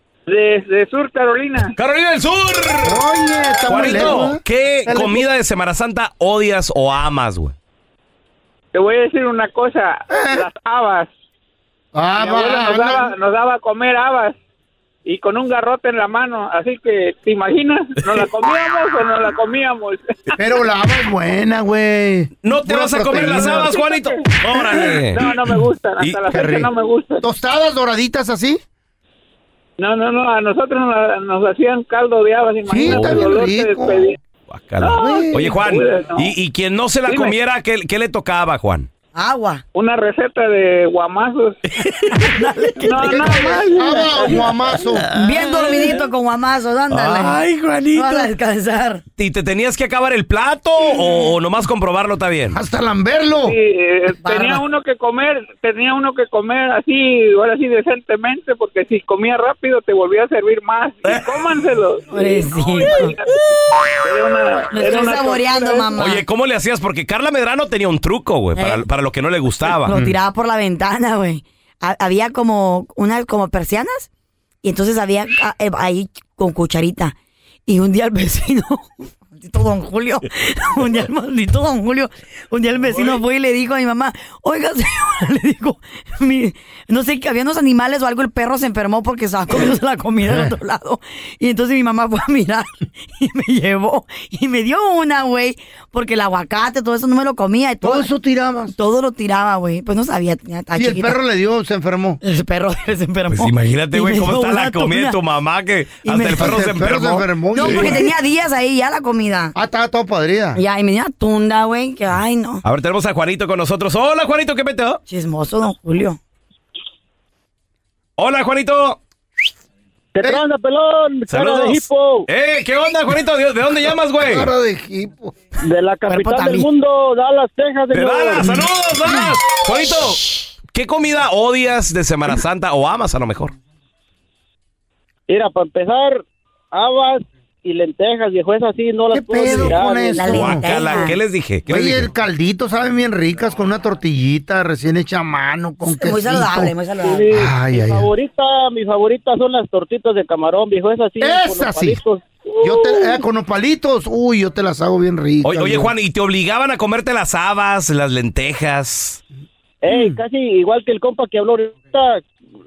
Desde Sur Carolina. Carolina del Sur. Oye, está muy lejos, Juanito, ¿eh? ¿qué Está lejos. comida de Semana Santa odias o amas, güey? Te voy a decir una cosa, Eh. las habas. Ah, Mi abuela nos, daba, nos daba a comer habas y con un garrote en la mano, así que, ¿te imaginas? ¿Nos la comíamos o no la comíamos? Pero la haba es buena, güey. No te vas a comer las habas, Juanito. Órale. No, no me gustan, Y- hasta la qué fecha rico. no me gustan. ¿Tostadas doraditas así? No, no, no, a nosotros nos, nos hacían caldo de habas, imagínate está el bien dolor que rico. despedía. Guácala. No, Oye, Juan, no. y, y quien no se la Dime. comiera, ¿qué, qué le tocaba, Juan? Agua. Una receta de guamazos. no, no, Haba o Ah, guamazo. Bien dormidito con guamazos, ándale. Ay, Juanito. Vas a descansar. ¿Y te tenías que acabar el plato o, o nomás comprobarlo está bien? Hasta lamberlo. Sí, eh, tenía uno que comer, tenía uno que comer así, ahora sí decentemente, porque si comía rápido te volvía a servir más. Y cómanselo. Era una- Lo era estoy una ¿eh? saboreando, tortura. mamá. Oye, ¿cómo le hacías? Porque Carla Medrano tenía un truco, güey, para, Eh. para lo que no le gustaba. Mm. Lo tiraba por la ventana, güey. Ha- Había como unas como persianas y entonces había ah, eh, ahí con cucharita. Y un día el vecino, maldito don Julio, un día el maldito don Julio, un día el vecino fue y le dijo a mi mamá, oiga señora, le dijo, "mi- no sé, que había unos animales o algo, el perro se enfermó porque estaba comiendo la comida del otro lado. Y entonces mi mamá fue a mirar y me llevó y me dio una, güey, porque el aguacate, todo eso no me lo comía. y Todo, eso tirabas? Todo lo tiraba, güey. Pues no sabía, tenía tan Y el chiquita. perro le dio, se enfermó. El perro se enfermó. Pues imagínate, Y güey, me cómo dio está la una comida de tu tuna. mamá que Y hasta me- el perro se El perro se enfermó. enfermó, No, Sí. porque tenía días ahí ya la comida. Ah, estaba todo podrida. Ya, y me dio una tunda, güey, que ay, no. A ver, tenemos a Juanito con nosotros. Hola, Juanito, ¿qué metió? Chismoso, don Julio. Hola, Juanito. Eh. ¿Qué onda, pelón? Cara de Saludos. hipo. Eh, ¿qué onda, Juanito? ¿De, de dónde llamas, güey? Cara de hipo. De la capital del mundo, Dallas, Texas, De señor. Dallas, saludos, Dallas. Juanito, ¿qué comida odias de Semana Santa o amas a lo mejor? Mira, para empezar, habas y lentejas, viejo, es así, no las puedo pedo mirar, eh. con güey. eso? Guácala, ¿qué les dije? ¿Qué les Oye, dije? el caldito saben bien ricas con una tortillita recién hecha a mano, con quesito. Muy saludable, muy saludable. Mi, Ay, mi ay, ay. favorita, mi favorita son las tortitas de camarón, viejo, es así. con los Esas sí. palitos. Yo te, eh, con los palitos, uy, yo te las hago bien ricas. Oye, oye, yo. Juan, ¿y te obligaban a comerte las habas, las lentejas? Ey, Mm. casi igual que el compa que habló ahorita,